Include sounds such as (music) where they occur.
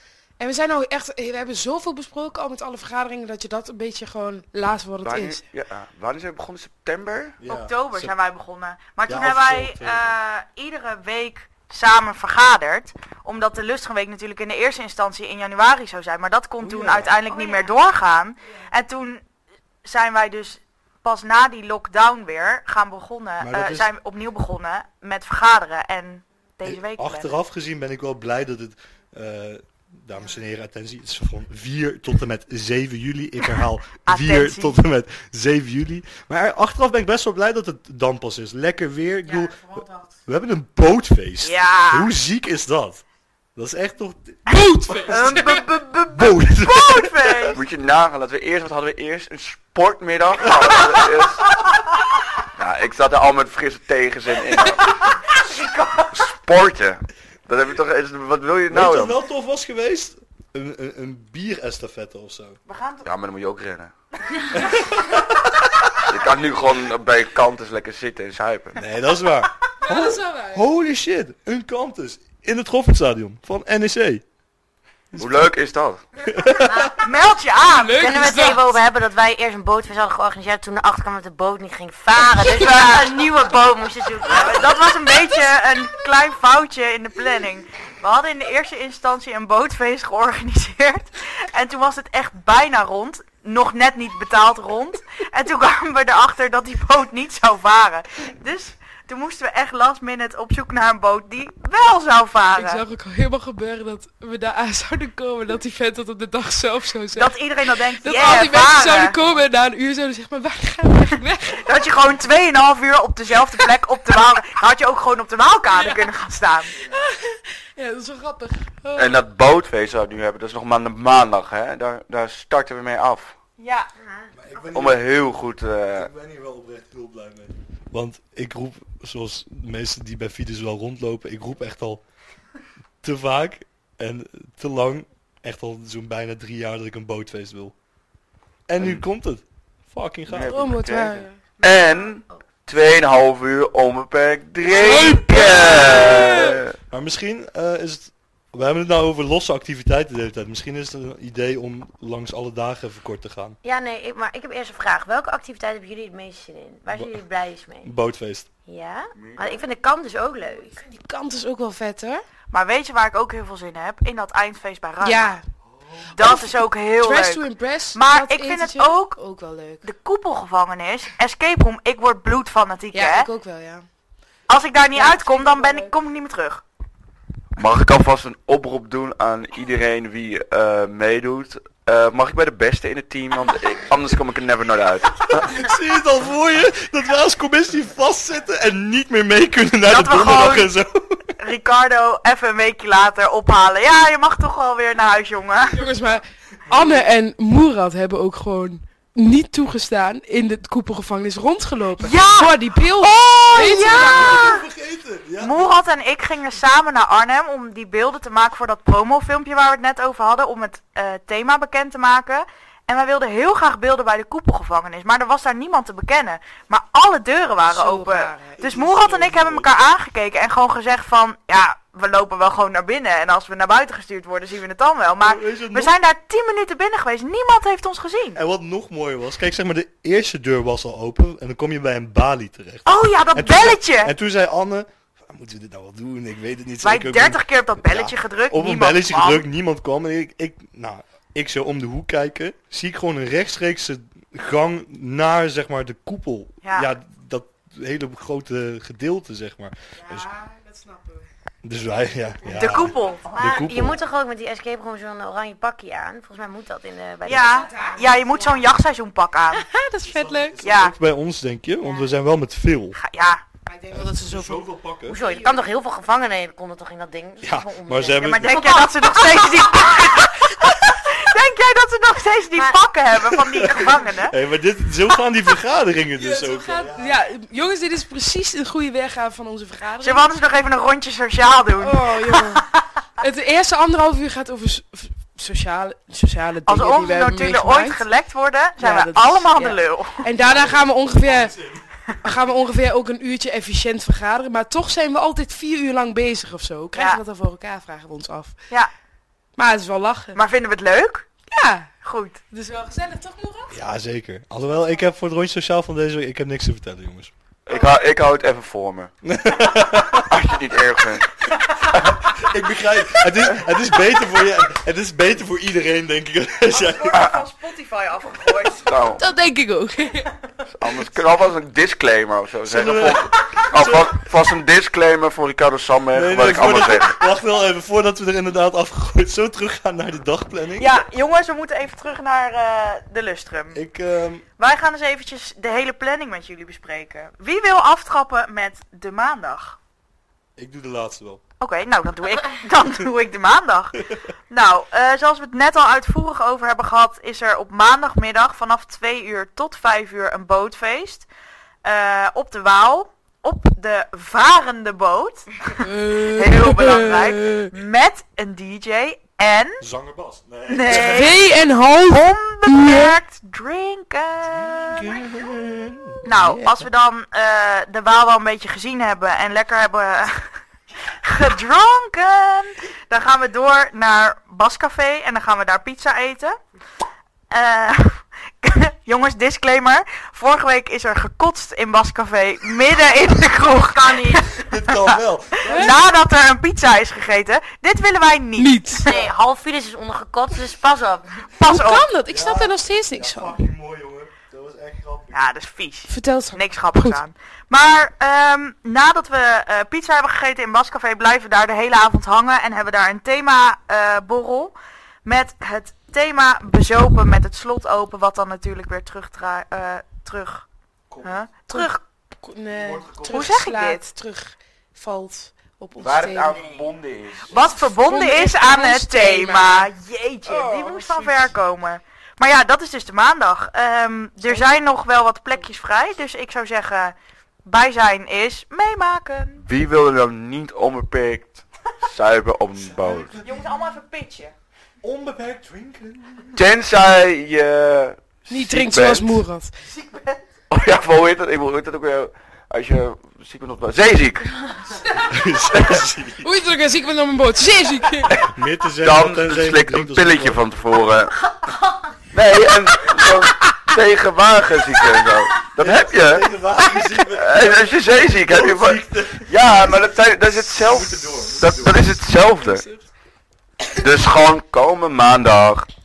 En we zijn al echt, we hebben zoveel besproken al met alle vergaderingen dat je dat een beetje gewoon laat wat het Wanneer, is. ja, ah, wanneer zijn we begonnen? September? Ja, oktober ze- zijn wij begonnen. Maar Ja, toen of hebben zo, wij oktober. eh, iedere week samen vergaderd. Omdat de Lustgenweek natuurlijk in de eerste instantie in januari zou zijn. Maar dat kon Oh, toen ja. uiteindelijk Oh, niet ja. meer doorgaan. En toen zijn wij dus pas na die lockdown weer gaan begonnen. Maar dat eh, is- Zijn we opnieuw begonnen met vergaderen. En deze week... Achteraf gezien ben ik wel blij dat het... eh, dames en heren, attentie. Het is van 4 tot en met 7 juli. (laughs) Ik herhaal 4 Attentie. tot en met 7 juli. Maar achteraf ben ik best wel blij dat het dan pas is. Lekker weer. Ik bedoel, we hebben een bootfeest. Ja. Hoe ziek is dat? Dat is echt toch... Bootfeest! Een be- be- be- Boot! bootfeest! Moet je nagaan dat we eerst, wat hadden we eerst? Een sportmiddag. Nou, dat hadden we eerst- Nou, ik zat er al met frisse tegenzin in. Sporten. Dat heb je toch eens, wat wil je Weet nou je dan? wat wel tof was geweest? Een, een, een bierestafette of zo. We gaan toch... Ja, maar dan moet je ook rennen. (laughs) je kan nu gewoon bij een kant eens lekker zitten en zuipen. Nee, dat is waar. Ja, dat is wel waar. (laughs) Holy shit, een kantus. In het Goffertstadion van E NEC. Hoe leuk is dat? Meld je aan! Leuk Kunnen we is het er even dat. over hebben dat wij eerst een bootvis hadden georganiseerd toen erachter kwam dat de boot niet ging varen. (laughs) Dus we een nieuwe boot moesten zoeken. Dat was een beetje een klein foutje in de planning. We hadden in de eerste instantie een bootfeest georganiseerd. En toen was het echt bijna rond. Nog net niet betaald rond. En toen kwamen we erachter dat die boot niet zou varen. Dus toen moesten we echt last minute op zoek naar een boot die wel zou Ik varen. zag ook al helemaal gebeuren dat we daar aan zouden komen dat die vent dat op de dag zelf zou zeggen. Dat iedereen dan denkt, Dat yeah, al die mensen zouden varen. komen en na een uur zouden zeggen, maar waar gaan we eigenlijk weg? Dat je gewoon 2,5 uur op dezelfde plek op de Waal... Dan had je ook gewoon op de Waalkade kunnen gaan staan. Ja, dat is wel grappig. Oh. En dat bootfeest dat we nu hebben, dat is nog maar een maandag, hè? Daar, daar starten we mee af. Ja. Ik ben, Om een heel goed... eh, hier wel oprecht heel blij mee. Want ik roep, zoals de meesten die bij Fides wel rondlopen, ik roep echt al te vaak en te lang, echt al zo'n bijna drie jaar dat ik een bootfeest wil. En nu komt het. Fucking gaaf. Nee. Oh, wat Kijk. waar. En 2,5 uur onbeperkt Drinken! drinken! Maar misschien eh, is het... We hebben het nou over losse activiteiten de hele tijd. Misschien is het een idee om langs alle dagen even kort te gaan. Ja, nee, ik, maar ik heb eerst een vraag. Welke activiteit hebben jullie het meeste zin in? Waar zijn jullie het blijst mee? Een (laughs) bootfeest. Ja? Maar ik vind de kamp dus ook leuk. Die kant is ook wel vet hoor. Maar weet je waar ik ook heel veel zin in heb? In dat eindfeest bij Ruim. Ja, Dat Of is ook Ah, heel Dress to leuk. Impress. Maar dat ik vind het etentje, ook- Ook wel leuk. De koepelgevangenis, escape room, ik word bloedfanatiek Ja, hè. ik ook wel, ja. Als ik daar niet Ja, dat uitkom, vind ik dan ben wel ik, kom ik niet meer terug. Mag ik alvast een oproep doen aan iedereen wie eh, meedoet? Eh, mag ik bij de beste in het team? Want ik- anders kom ik er never nooit uit. Ik zie het al voor je, dat wij als commissie vastzitten en niet meer mee kunnen naar Dat de we donderdag gewoon- en (laughs) zo. Ricardo, even een weekje later ophalen. Ja, je mag toch wel weer naar huis, jongen. Jongens, maar Anne en Moerad hebben ook gewoon niet toegestaan in de koepelgevangenis rondgelopen. Ja! Voor die pil. Weet Oh je ja! Vergeten, ja. Moerad en ik gingen samen naar Arnhem om die beelden te maken voor dat promofilmpje waar we het net over hadden. Om het eh, thema bekend te maken. En wij wilden heel graag beelden bij de koepelgevangenis. Maar er was daar niemand te bekennen. Maar alle deuren waren Zo open. raar, hè? dus Moerad en ik hebben elkaar aangekeken en gewoon gezegd van... Ja, we lopen wel gewoon naar binnen. En als we naar buiten gestuurd worden zien we het dan wel. Maar Weet je wat we nog- zijn daar 10 minuten binnen geweest. Niemand heeft ons gezien. En wat nog mooier was, kijk zeg maar, de eerste deur was al open en dan kom je bij een balie terecht. Oh ja, dat En toen zei- belletje. En toen zei Anne, moeten we dit nou wel doen? Ik weet het niet Wij zeker. 30 keer op dat belletje Ja, gedrukt. Op een niemand belletje kwam. gedrukt, niemand kwam. En ik, ik, nou, ik zou om de hoek kijken, zie ik gewoon een rechtstreekse gang naar zeg maar de koepel. Ja. dat hele grote gedeelte zeg maar. Dus, dat snappen we. dus wij, ja. ja. De koepel. Maar koepel. je moet toch ook met die escape room zo'n oranje pakje aan? Volgens mij moet dat in de... Bij de- Ja, ja, je moet zo'n jachtseizoenpak aan. Ja, dat is vet leuk. Ja, Bij ons denk je, want we zijn wel met veel. ga- ja. ik denk wel dat ze zoveel... pakken. Hoezo? Je kan toch heel veel gevangenen konden toch in dat ding? Dat is Ja, wel onzin. maar ze ja hebben... maar denk jij dat ze nog steeds (laughs) die... denk jij dat ze nog steeds die Maar- pakken hebben van die (laughs) gevangenen? Hé, maar dit, zo gaan die vergaderingen Ja, dus zo ook. gaat- ja, jongens, dit is precies een goede weggaan van onze vergadering. Zullen we anders nog even een rondje sociaal doen? Oh, jongen. (laughs) Het eerste anderhalf uur gaat over so- sociale, sociale Als dingen die onze we hebben notulen ooit meegemaakt. gelekt worden, zijn Ja, we dat is- allemaal ja. de lul. En daarna gaan we ongeveer... (laughs) Gaan we ongeveer ook een uurtje efficiënt vergaderen. Maar toch zijn we altijd vier uur lang bezig of zo. Krijgen Ja. we dat dan voor elkaar, vragen we ons af. Ja, Maar het is wel lachen. maar vinden we het leuk? Ja, Goed. het is wel gezellig toch, Moera? Ja, zeker. Alhoewel, ik heb voor het rondje sociaal van deze week, ik heb niks te vertellen, jongens. Ik hou, ik hou het even voor (laughs) me. Als je het niet erg vindt. ik begrijp. Het is, het is beter voor je. Het is beter voor iedereen, denk ik. (laughs) Als jij- wordt van Spotify afgegooid. Nou, Dat denk ik ook. anders kunnen we alvast een disclaimer of zo zeggen. Zullen we- Vol- Alvast vast een disclaimer voor Ricardo Sammer, Nee, wat nee, ik allemaal voordat- zeg. Wacht wel even, voordat we er inderdaad afgegooid zo teruggaan naar de dagplanning. (laughs) Ja, jongens, we moeten even terug naar eh, de lustrum. Ik, ehm, Wij gaan eens eventjes de hele planning met jullie bespreken. Wie wil aftrappen met de maandag? ik doe de laatste wel. Oké, nou dan doe ik, (laughs) dan doe ik de maandag. Nou, eh, zoals we het net al uitvoerig over hebben gehad, is er op maandagmiddag vanaf 2 uur tot 5 uur een bootfeest. Eh, op de Waal, op de varende boot, Heel belangrijk. met een DJ en... Zanger Bas. Nee. Nee, Twee en half. onbeperkt drinken. Nou, als we dan eh, de Waal wel een beetje gezien hebben en lekker hebben (laughs) gedronken, dan gaan we door naar Bascafé en dan gaan we daar pizza eten. Eh, (laughs) jongens, disclaimer. Vorige week is er gekotst in Bascafé, midden in de kroeg. Kan niet. (laughs) Dit kan wel. Nadat er een pizza is gegeten. Dit willen wij niet. Niet. Nee, half files is ondergekotst, dus pas op. (laughs) Pas Hoe op. kan dat? Ik snap daar nog steeds niks van. Fucking mooi, jongen. Dat was echt grappig. Ja, dat is vies. Vertel het Niks grappigs Goed. aan. Maar ehm, nadat we eh, pizza hebben gegeten in Bascafé, blijven we daar de hele avond hangen en hebben daar een thema-borrel. met het thema bezopen met het slot open, wat dan natuurlijk weer terugdra- eh, terug. Huh? Terug. Nee, Hoe zeg ik terugslaat, dit? Terugvalt op ons Waar het aan thema. verbonden is. Wat verbonden Verbonden is is aan ons het thema. thema. Jeetje, Oh, die moest van precies. ver komen. Maar ja, dat is dus de maandag. Ehm, er zijn nog wel wat plekjes vrij, dus ik zou zeggen, bij zijn is meemaken. Wie wil er dan niet onbeperkt zuipen op een boot? Jongens, allemaal even pitchen. Onbeperkt drinken. Tenzij je... Niet ziek drinkt zoals bent. Moerad. (laughs) Oh ja, maar hoe heet dat? Ik bedoel, hoe heet dat ook weer? Als je ziek bent op... Zeeziek! Oei, druk en ziek met op mijn boot. Zeer ziek. Meer te zeggen Dan tenzij je slikt een drinkt als een pilletje (laughs) boer. van tevoren. (laughs) Nee, en zo tegen wagenziekte en zo. Dat heb je. Tegen wagenziekte. (laughs) En Als je zeeziek heb je... van- Ziekte. Ja, maar dat, zijn- dat is hetzelfde. moeten door, we moeten Dat, dat is hetzelfde. Dus gewoon komen maandag.